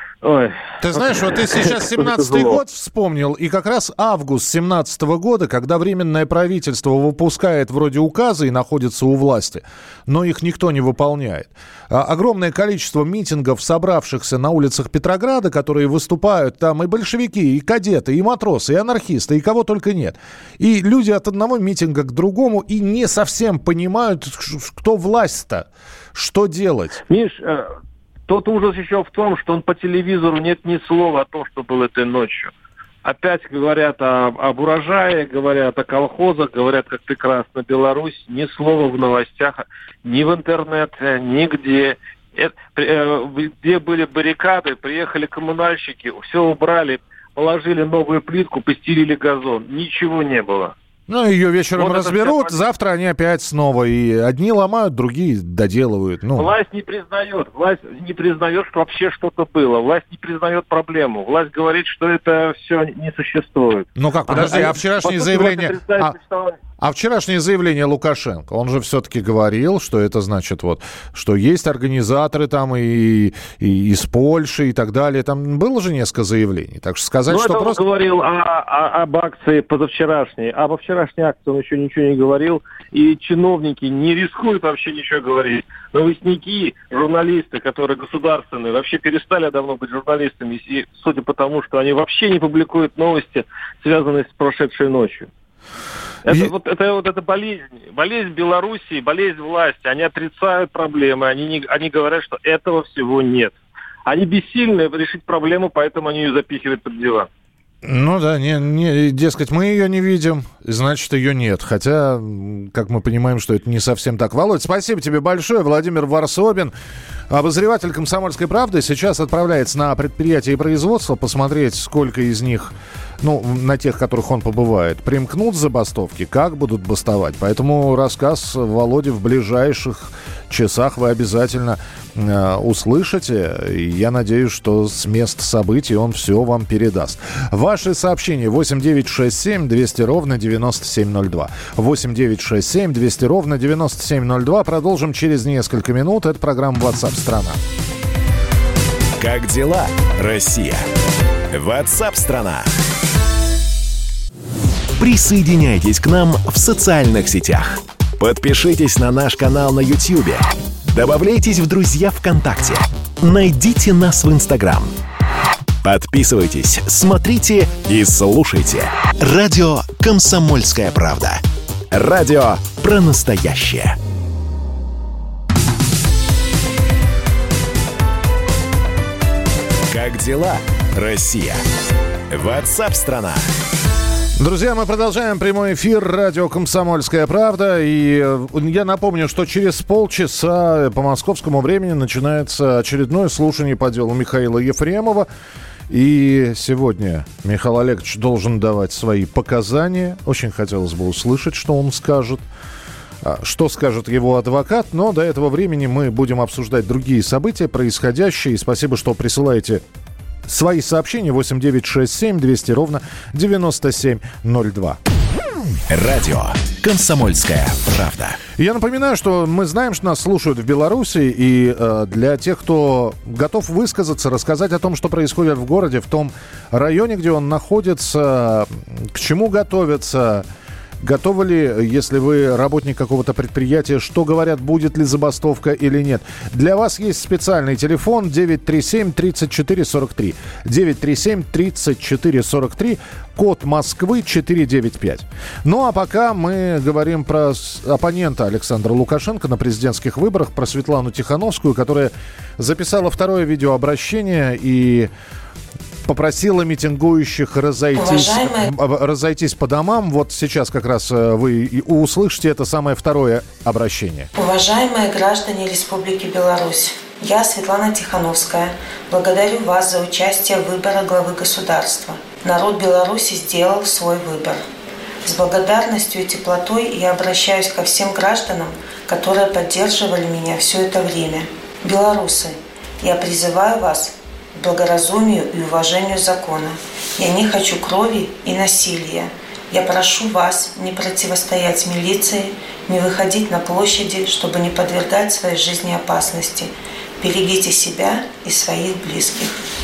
Ой. Ты знаешь, вот ты сейчас 17-й год вспомнил, и как раз август 17 -го года, когда Временное правительство выпускает вроде указы и находится у власти, но их никто не выполняет. А огромное количество митингов, собравшихся на улицах Петрограда, которые выступают там и большевики, и кадеты, и матросы, и анархисты, и кого только нет. И люди от одного митинга к другому и не совсем понимают, кто власть-то, что делать. Миш, э, тот ужас еще в том, что он по телевизору нет ни слова о том, что было этой ночью. Опять говорят о, об урожае, говорят о колхозах, говорят, как прекрасна Беларусь. Ни слова в новостях, ни в интернете, нигде. Это, э, где были баррикады, приехали коммунальщики, все убрали, положили новую плитку, постелили газон. Ничего не было. Ну, ее вечером вот разберут, вся... завтра они опять снова. И одни ломают, другие доделывают. Ну. Власть не признает. Власть не признает, что вообще что-то было. Власть не признает проблему. Власть говорит, что это все не существует. Ну как, подожди, а, а вчерашнее заявление... А, а вчерашнее заявление Лукашенко, он же все-таки говорил, что это значит вот, что есть организаторы там и, и из Польши и так далее. Там было же несколько заявлений. Так что сказать, ну, что это просто... он говорил о, о, об акции позавчерашней. А во вчерашней акции он еще ничего не говорил. И чиновники не рискуют вообще ничего говорить. Новостники, журналисты, которые государственные, вообще перестали давно быть журналистами. И судя по тому, что они вообще не публикуют новости, связанные с прошедшей ночью. Это, и... вот, это вот эта болезнь, болезнь Белоруссии, болезнь власти. Они отрицают проблемы, они, не, они говорят, что этого всего нет. Они бессильны решить проблему, поэтому они ее запихивают под диван. Ну да, не, не, дескать, мы ее не видим, значит, ее нет. Хотя, как мы понимаем, что это не совсем так. Володь, спасибо тебе большое. Владимир Варсобин, обозреватель «Комсомольской правды», сейчас отправляется на предприятие и производство посмотреть, сколько из них ну, на тех, которых он побывает, примкнут забастовки, как будут бастовать. Поэтому рассказ Володи в ближайших часах вы обязательно э, услышите. Я надеюсь, что с мест событий он все вам передаст. Ваши сообщения 8967 200 ровно 9702. 8967 200 ровно 9702. Продолжим через несколько минут. Это программа WhatsApp страна. Как дела, Россия? WhatsApp страна. Присоединяйтесь к нам в социальных сетях. Подпишитесь на наш канал на YouTube. Добавляйтесь в друзья ВКонтакте. Найдите нас в Инстаграм. Подписывайтесь, смотрите и слушайте. Радио «Комсомольская правда». Радио про настоящее. Как дела, Россия? Ватсап-страна! Друзья, мы продолжаем прямой эфир радио «Комсомольская правда». И э, я напомню, что через полчаса по московскому времени начинается очередное слушание по делу Михаила Ефремова. И сегодня Михаил Олегович должен давать свои показания. Очень хотелось бы услышать, что он скажет. А, что скажет его адвокат, но до этого времени мы будем обсуждать другие события, происходящие. И спасибо, что присылаете Свои сообщения 8967 200 ровно 9702. Радио «Комсомольская правда». Я напоминаю, что мы знаем, что нас слушают в Беларуси, и э, для тех, кто готов высказаться, рассказать о том, что происходит в городе, в том районе, где он находится, к чему готовится, Готовы ли, если вы работник какого-то предприятия, что говорят, будет ли забастовка или нет? Для вас есть специальный телефон 937 34 43. 937 34 43, код Москвы 495. Ну а пока мы говорим про оппонента Александра Лукашенко на президентских выборах, про Светлану Тихановскую, которая записала второе видеообращение и попросила митингующих разойтись, Уважаемые... разойтись по домам. Вот сейчас как раз э, вы услышите это самое второе обращение. Уважаемые граждане Республики Беларусь, я, Светлана Тихановская, благодарю вас за участие в выборе главы государства. Народ Беларуси сделал свой выбор. С благодарностью и теплотой я обращаюсь ко всем гражданам, которые поддерживали меня все это время. Белорусы, я призываю вас благоразумию и уважению закона. Я не хочу крови и насилия. Я прошу вас не противостоять милиции, не выходить на площади, чтобы не подвергать своей жизни опасности. Берегите себя и своих близких.